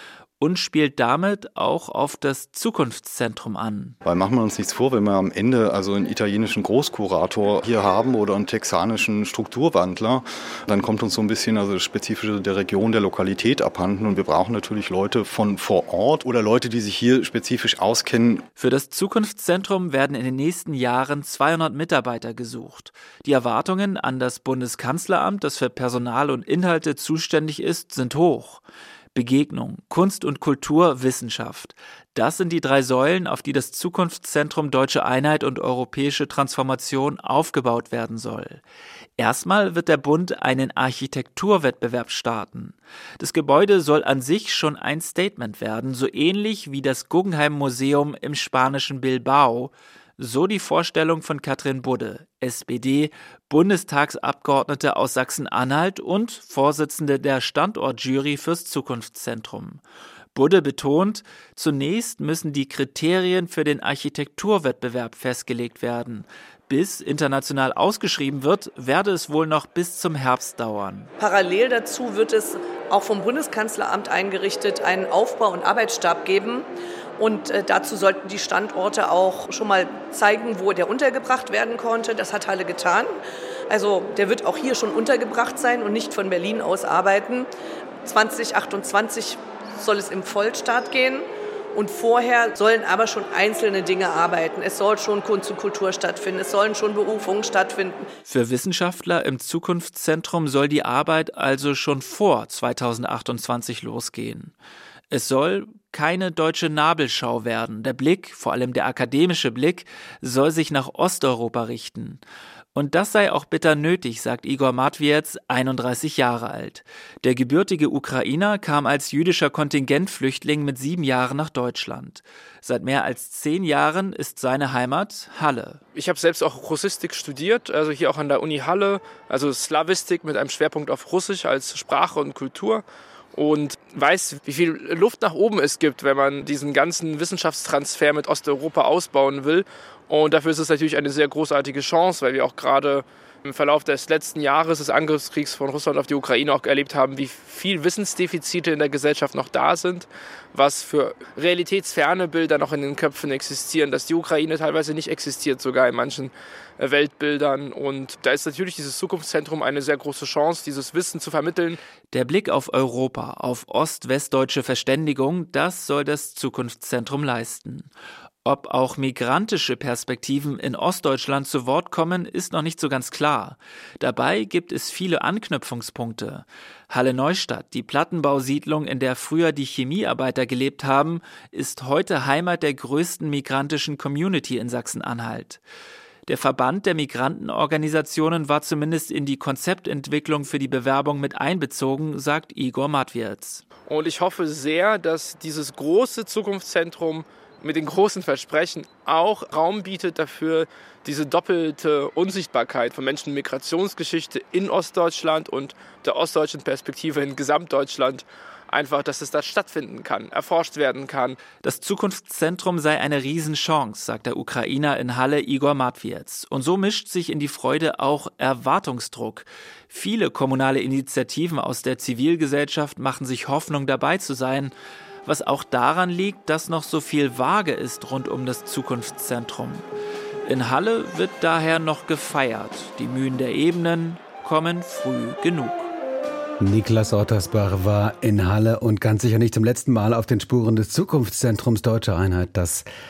und spielt damit auch auf das Zukunftszentrum an. Weil machen wir uns nichts vor, wenn wir am Ende also einen italienischen Großkurator hier haben oder einen texanischen Strukturwandler, dann kommt uns so ein bisschen also das Spezifische der Region, der Lokalität abhanden und wir brauchen natürlich Leute von vor Ort oder Leute, die sich hier spezifisch auskennen. Für das Zukunftszentrum werden in den nächsten Jahren 200 Mitarbeiter gesucht. Die Erwartungen an das Bundeskanzleramt, das für Personal und Inhalte zuständig ist, sind hoch. Begegnung, Kunst und Kultur, Wissenschaft. Das sind die drei Säulen, auf die das Zukunftszentrum Deutsche Einheit und europäische Transformation aufgebaut werden soll. Erstmal wird der Bund einen Architekturwettbewerb starten. Das Gebäude soll an sich schon ein Statement werden, so ähnlich wie das Guggenheim Museum im spanischen Bilbao, so die Vorstellung von Katrin Budde, SPD, Bundestagsabgeordnete aus Sachsen-Anhalt und Vorsitzende der Standortjury fürs Zukunftszentrum. Budde betont, zunächst müssen die Kriterien für den Architekturwettbewerb festgelegt werden. Bis international ausgeschrieben wird, werde es wohl noch bis zum Herbst dauern. Parallel dazu wird es auch vom Bundeskanzleramt eingerichtet einen Aufbau- und Arbeitsstab geben und äh, dazu sollten die Standorte auch schon mal zeigen, wo der untergebracht werden konnte. Das hat Halle getan. Also der wird auch hier schon untergebracht sein und nicht von Berlin aus arbeiten. 2028 soll es im Vollstart gehen. Und vorher sollen aber schon einzelne Dinge arbeiten. Es soll schon Kunst und Kultur stattfinden. Es sollen schon Berufungen stattfinden. Für Wissenschaftler im Zukunftszentrum soll die Arbeit also schon vor 2028 losgehen. Es soll keine deutsche Nabelschau werden. Der Blick, vor allem der akademische Blick, soll sich nach Osteuropa richten. Und das sei auch bitter nötig, sagt Igor Matwiez, 31 Jahre alt. Der gebürtige Ukrainer kam als jüdischer Kontingentflüchtling mit sieben Jahren nach Deutschland. Seit mehr als zehn Jahren ist seine Heimat Halle. Ich habe selbst auch Russistik studiert, also hier auch an der Uni Halle, also Slavistik mit einem Schwerpunkt auf Russisch als Sprache und Kultur und weiß, wie viel Luft nach oben es gibt, wenn man diesen ganzen Wissenschaftstransfer mit Osteuropa ausbauen will. Und dafür ist es natürlich eine sehr großartige Chance, weil wir auch gerade im Verlauf des letzten Jahres des Angriffskriegs von Russland auf die Ukraine auch erlebt haben, wie viel Wissensdefizite in der Gesellschaft noch da sind, was für realitätsferne Bilder noch in den Köpfen existieren, dass die Ukraine teilweise nicht existiert, sogar in manchen äh, Weltbildern. Und da ist natürlich dieses Zukunftszentrum eine sehr große Chance, dieses Wissen zu vermitteln. Der Blick auf Europa, auf ost-westdeutsche Verständigung, das soll das Zukunftszentrum leisten. Ob auch migrantische Perspektiven in Ostdeutschland zu Wort kommen, ist noch nicht so ganz klar. Dabei gibt es viele Anknüpfungspunkte. Halle Neustadt, die Plattenbausiedlung, in der früher die Chemiearbeiter gelebt haben, ist heute Heimat der größten migrantischen Community in Sachsen-Anhalt. Der Verband der Migrantenorganisationen war zumindest in die Konzeptentwicklung für die Bewerbung mit einbezogen, sagt Igor Matwirz. Und ich hoffe sehr, dass dieses große Zukunftszentrum mit den großen Versprechen auch Raum bietet dafür, diese doppelte Unsichtbarkeit von Menschenmigrationsgeschichte in Ostdeutschland und der ostdeutschen Perspektive in Gesamtdeutschland einfach, dass es da stattfinden kann, erforscht werden kann. Das Zukunftszentrum sei eine Riesenchance, sagt der Ukrainer in Halle Igor Matwiez. Und so mischt sich in die Freude auch Erwartungsdruck. Viele kommunale Initiativen aus der Zivilgesellschaft machen sich Hoffnung dabei zu sein was auch daran liegt, dass noch so viel vage ist rund um das Zukunftszentrum. In Halle wird daher noch gefeiert. Die Mühen der Ebenen kommen früh genug. Niklas Ottersbach war in Halle und ganz sicher nicht zum letzten Mal auf den Spuren des Zukunftszentrums Deutscher Einheit, das